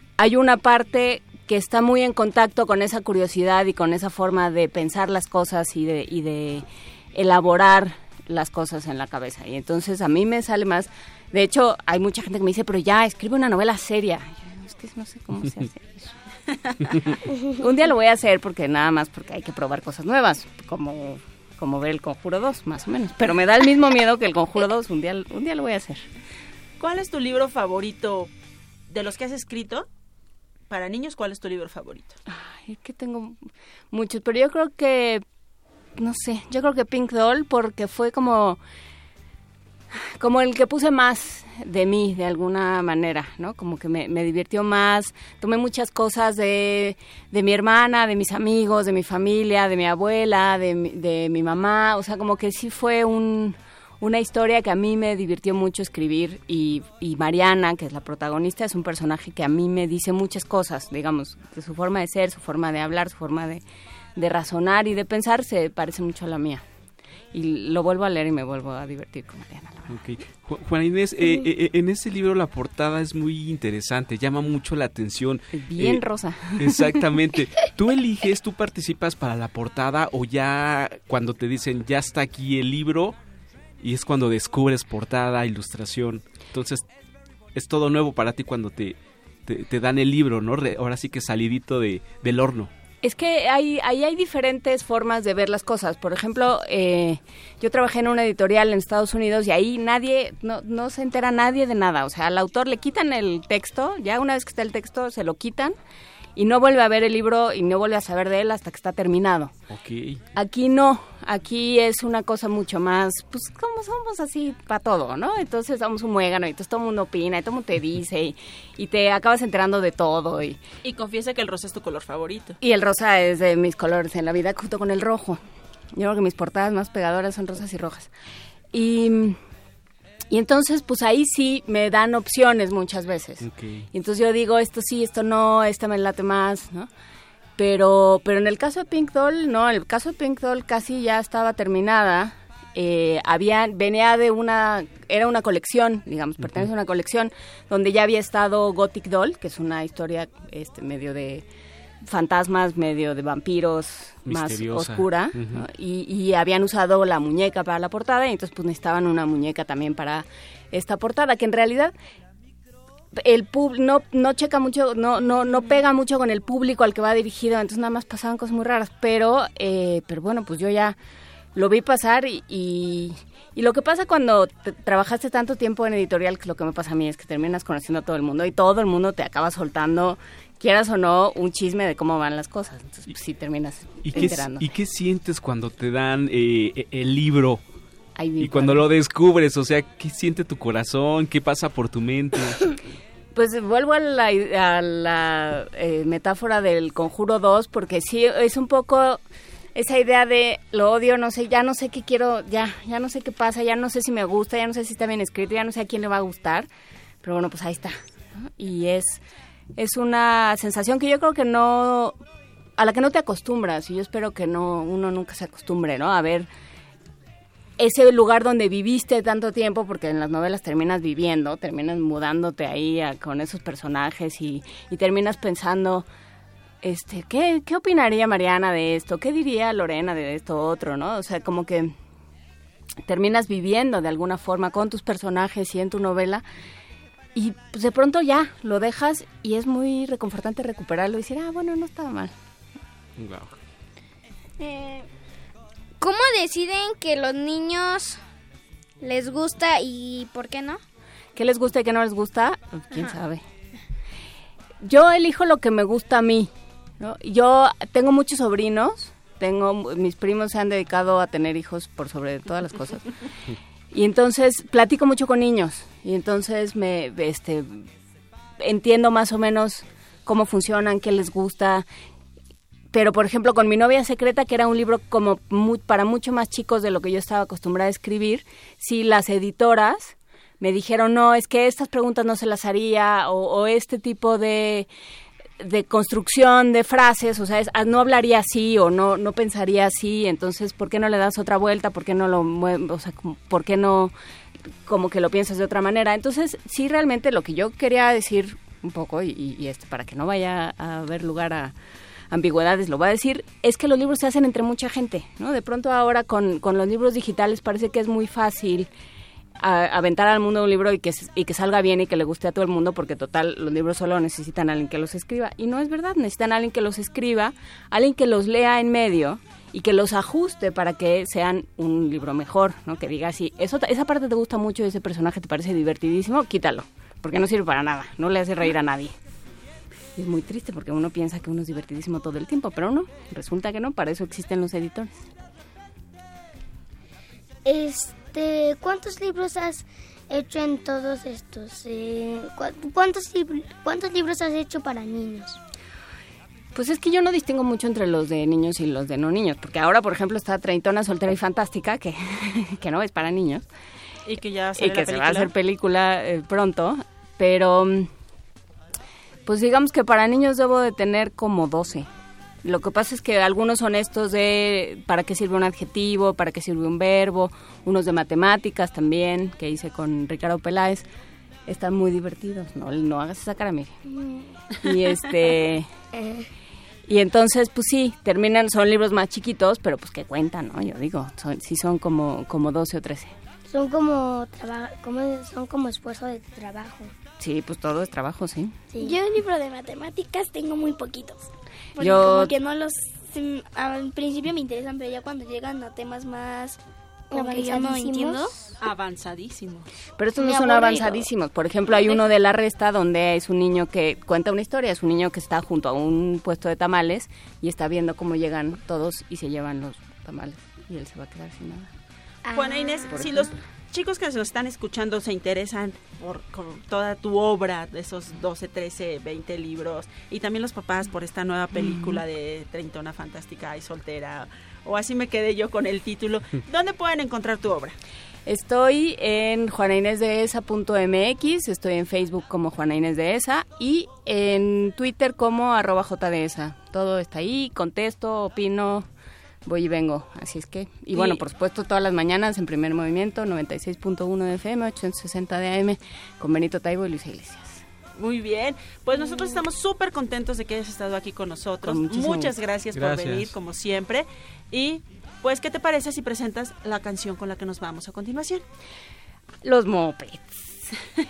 hay una parte que está muy en contacto con esa curiosidad y con esa forma de pensar las cosas y de, y de elaborar las cosas en la cabeza. Y entonces a mí me sale más. De hecho, hay mucha gente que me dice, pero ya, escribe una novela seria. Yo, es que no sé cómo se hace eso. Un día lo voy a hacer porque nada más porque hay que probar cosas nuevas, como, como ver el Conjuro 2, más o menos. Pero me da el mismo miedo que el Conjuro 2, un día, un día lo voy a hacer. ¿Cuál es tu libro favorito de los que has escrito? Para niños, ¿cuál es tu libro favorito? Ay, es que tengo muchos, pero yo creo que, no sé, yo creo que Pink Doll porque fue como, como el que puse más de mí, de alguna manera, ¿no? Como que me, me divirtió más, tomé muchas cosas de, de mi hermana, de mis amigos, de mi familia, de mi abuela, de de mi mamá, o sea, como que sí fue un, una historia que a mí me divirtió mucho escribir y, y Mariana, que es la protagonista, es un personaje que a mí me dice muchas cosas, digamos, de su forma de ser, su forma de hablar, su forma de, de razonar y de pensar se parece mucho a la mía. Y lo vuelvo a leer y me vuelvo a divertir con Mariana. la verdad. Ok. Ju- Juan Inés, eh, eh, en este libro la portada es muy interesante, llama mucho la atención. Bien Eh, rosa. Exactamente. ¿Tú eliges, tú participas para la portada o ya cuando te dicen ya está aquí el libro y es cuando descubres portada, ilustración? Entonces es todo nuevo para ti cuando te, te, te dan el libro, ¿no? Re- ahora sí que salidito de, del horno. Es que hay, ahí hay diferentes formas de ver las cosas. Por ejemplo, eh, yo trabajé en una editorial en Estados Unidos y ahí nadie, no, no se entera nadie de nada. O sea, al autor le quitan el texto, ya una vez que está el texto se lo quitan y no vuelve a ver el libro y no vuelve a saber de él hasta que está terminado. Ok. Aquí no, aquí es una cosa mucho más, pues como somos así para todo, ¿no? Entonces somos un muégano y entonces todo el mundo opina y todo el mundo te dice y, y te acabas enterando de todo y, Y confiesa que el rosa es tu color favorito. y el rosa es de mis colores en la vida junto con el rojo. Yo creo que mis portadas más pegadoras son rosas y rojas. Y, y entonces, pues ahí sí me dan opciones muchas veces. Y entonces yo digo, esto sí, esto no, esta me late más, ¿no? Pero, pero en el caso de Pink Doll, no, el caso de Pink Doll casi ya estaba terminada. Eh, había, venía de una, era una colección, digamos, pertenece a una colección donde ya había estado Gothic Doll, que es una historia este medio de fantasmas, medio de vampiros, más oscura, y, y habían usado la muñeca para la portada y entonces pues necesitaban una muñeca también para esta portada, que en realidad el pub no no checa mucho no no no pega mucho con el público al que va dirigido entonces nada más pasaban cosas muy raras pero eh, pero bueno pues yo ya lo vi pasar y, y, y lo que pasa cuando te- trabajaste tanto tiempo en editorial que lo que me pasa a mí es que terminas conociendo a todo el mundo y todo el mundo te acaba soltando quieras o no un chisme de cómo van las cosas entonces pues, sí terminas ¿Y qué, enterando ¿Y qué sientes cuando te dan eh, e- el libro? Ay, y cuando lo descubres, o sea, ¿qué siente tu corazón? ¿Qué pasa por tu mente? Pues vuelvo a la, a la eh, metáfora del Conjuro 2 porque sí es un poco esa idea de lo odio, no sé, ya no sé qué quiero, ya, ya no sé qué pasa, ya no sé si me gusta, ya no sé si está bien escrito, ya no sé a quién le va a gustar, pero bueno, pues ahí está. ¿no? Y es, es una sensación que yo creo que no, a la que no te acostumbras y yo espero que no, uno nunca se acostumbre, ¿no? A ver ese lugar donde viviste tanto tiempo, porque en las novelas terminas viviendo, terminas mudándote ahí a- con esos personajes y, y terminas pensando, este, ¿qué, ¿qué opinaría Mariana de esto? ¿Qué diría Lorena de esto otro? ¿no? O sea, como que terminas viviendo de alguna forma con tus personajes y en tu novela y pues de pronto ya lo dejas y es muy reconfortante recuperarlo y decir, ah, bueno, no estaba mal. Eh, ¿Cómo deciden que los niños les gusta y por qué no? ¿Qué les gusta y qué no les gusta? Pues, ¿Quién sabe? Yo elijo lo que me gusta a mí. ¿no? Yo tengo muchos sobrinos, tengo mis primos se han dedicado a tener hijos por sobre todas las cosas. Y entonces platico mucho con niños y entonces me este entiendo más o menos cómo funcionan, qué les gusta. pero por ejemplo con mi novia secreta que era un libro como para mucho más chicos de lo que yo estaba acostumbrada a escribir sí las editoras me dijeron no es que estas preguntas no se las haría o, este tipo de de construcción de frases, o sea, ah, no hablaría así o no no pensaría así, entonces ¿por qué no le das otra vuelta? ¿Por qué no lo o sea, por qué no como que lo piensas de otra manera? Entonces, sí realmente lo que yo quería decir un poco y, y esto para que no vaya a haber lugar a ambigüedades, lo voy a decir, es que los libros se hacen entre mucha gente, ¿no? De pronto ahora con, con los libros digitales parece que es muy fácil aventar al mundo un libro y que, y que salga bien y que le guste a todo el mundo, porque total, los libros solo necesitan a alguien que los escriba. Y no es verdad, necesitan a alguien que los escriba, alguien que los lea en medio y que los ajuste para que sean un libro mejor, ¿no? Que diga así, eso, esa parte te gusta mucho, ese personaje te parece divertidísimo, quítalo, porque no sirve para nada, no le hace reír a nadie es muy triste porque uno piensa que uno es divertidísimo todo el tiempo, pero no, resulta que no, para eso existen los editores. Este, ¿cuántos libros has hecho en todos estos? Eh, ¿cuántos, ¿Cuántos libros has hecho para niños? Pues es que yo no distingo mucho entre los de niños y los de no niños, porque ahora, por ejemplo, está Treintona Soltera y Fantástica, que, que no es para niños. Y que ya y que se va a hacer película eh, pronto, pero pues digamos que para niños debo de tener como 12. Lo que pasa es que algunos son estos de para qué sirve un adjetivo, para qué sirve un verbo, unos de matemáticas también, que hice con Ricardo Peláez. Están muy divertidos, no, no hagas esa cara, mire. Y este... Y entonces, pues sí, terminan, son libros más chiquitos, pero pues que cuentan, ¿no? Yo digo, son, sí son como, como 12 o 13. Son como, como, son como esfuerzo de trabajo. Sí, pues todo es trabajo, sí. Yo en libro de matemáticas tengo muy poquitos. Yo... como que no los... Al principio me interesan, pero ya cuando llegan a temas más... Como que yo no entiendo. Avanzadísimos. Pero estos no son avanzadísimos. Por ejemplo, hay uno de la resta donde es un niño que cuenta una historia. Es un niño que está junto a un puesto de tamales y está viendo cómo llegan todos y se llevan los tamales. Y él se va a quedar sin nada. Juana Inés, si los chicos que nos están escuchando se interesan por, toda tu obra, de esos 12, 13, 20 libros, y también los papás por esta nueva película de Treintona Fantástica y Soltera, o así me quedé yo con el título, ¿dónde pueden encontrar tu obra? Estoy en juanainésdehesa.mx, estoy en Facebook como Juana Inés de Esa y en Twitter como arroba JDESA. Todo está ahí, contesto, opino, voy y vengo. Así es que, y, bueno, por supuesto, todas las mañanas en primer movimiento, 96.1 de FM, 860 de AM, con Benito Taibo y Luis Iglesias. Muy bien, pues nosotros estamos súper contentos de que hayas estado aquí con nosotros. Muchas gracias, por venir, como siempre. Y pues, ¿qué te parece si presentas la canción con la que nos vamos a continuación? Los Mopeds.